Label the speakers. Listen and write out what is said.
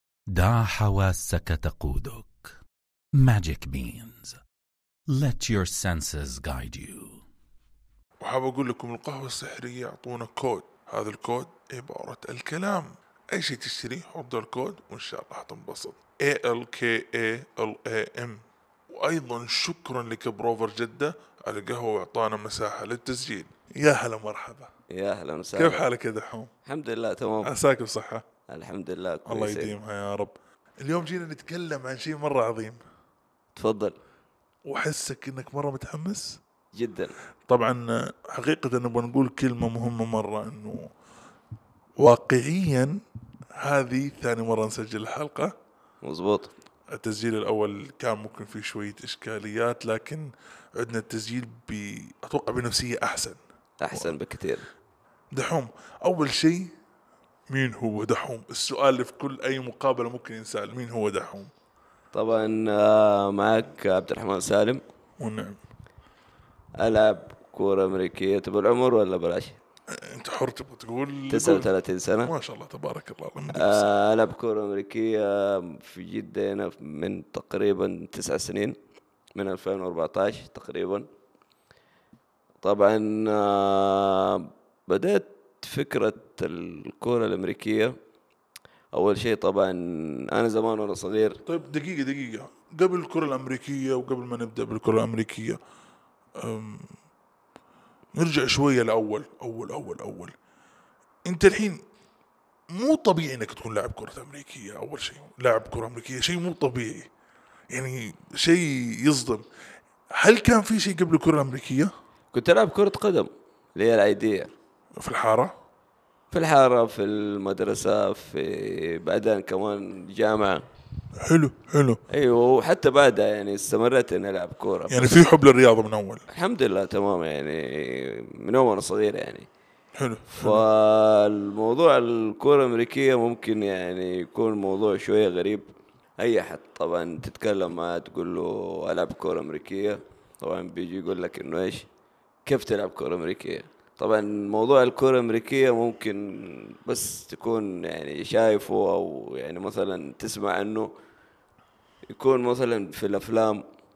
Speaker 1: دع حواسك تقودك Magic Beans Let your senses guide you
Speaker 2: وحاب أقول لكم القهوة السحرية يعطونا كود هذا الكود عبارة الكلام أي شيء تشتريه حط الكود وإن شاء الله حتنبسط A L K A L A M وأيضا شكرا لكبروفر جدة على القهوة وإعطانا مساحة للتسجيل يا هلا مرحبا
Speaker 3: يا اهلا وسهلا
Speaker 2: كيف حالك يا دحوم؟
Speaker 3: الحمد لله تمام
Speaker 2: عساك بصحة
Speaker 3: الحمد لله كويس
Speaker 2: الله يديمها يا رب اليوم جينا نتكلم عن شيء مرة عظيم
Speaker 3: تفضل
Speaker 2: وأحسك إنك مرة متحمس
Speaker 3: جدا
Speaker 2: طبعا حقيقة نبغى نقول كلمة مهمة مرة انه واقعيا هذه ثاني مرة نسجل الحلقة
Speaker 3: مزبوط
Speaker 2: التسجيل الأول كان ممكن فيه شوية إشكاليات لكن عندنا التسجيل ب أتوقع بنفسية أحسن
Speaker 3: احسن بكثير
Speaker 2: دحوم أول شيء مين هو دحوم السؤال اللي في كل أي مقابلة ممكن ينسأل مين هو دحوم
Speaker 3: طبعا آه، معك عبد الرحمن سالم
Speaker 2: والنعم
Speaker 3: العب كوره امريكيه تبى العمر ولا بلاش
Speaker 2: أنت حر تبغى تقول
Speaker 3: 39 سنه
Speaker 2: ما شاء الله تبارك الله اللهم لك السلام.
Speaker 3: آه، العب كوره امريكيه في جده هنا من تقريبا تسع سنين من 2014 تقريبا طبعا آه، بدأت فكرة الكورة الأمريكية أول شيء طبعا أنا زمان وأنا صغير
Speaker 2: طيب دقيقة دقيقة قبل الكرة الأمريكية وقبل ما نبدأ بالكرة الأمريكية أم، نرجع شوية لأول أول أول أول أنت الحين مو طبيعي إنك تكون لاعب كرة أمريكية أول شيء لاعب كرة أمريكية شيء مو طبيعي يعني شيء يصدم هل كان في شيء قبل الكرة الأمريكية
Speaker 3: كنت ألعب كرة قدم اللي هي العادية
Speaker 2: في الحارة؟
Speaker 3: في الحارة في المدرسة في بعدين كمان جامعة
Speaker 2: حلو حلو
Speaker 3: أيوة وحتى بعدها يعني استمريت إني ألعب كورة
Speaker 2: يعني في حب للرياضة من أول
Speaker 3: الحمد لله تمام يعني من أول وأنا صغير يعني
Speaker 2: حلو
Speaker 3: فالموضوع الكرة الأمريكية ممكن يعني يكون موضوع شوية غريب أي أحد طبعا تتكلم معاه تقول له ألعب كرة أمريكية طبعا بيجي يقول لك إنه إيش كيف تلعب كرة أمريكية طبعا موضوع الكرة الأمريكية ممكن بس تكون يعني شايفه أو يعني مثلا تسمع عنه يكون مثلا في الأفلام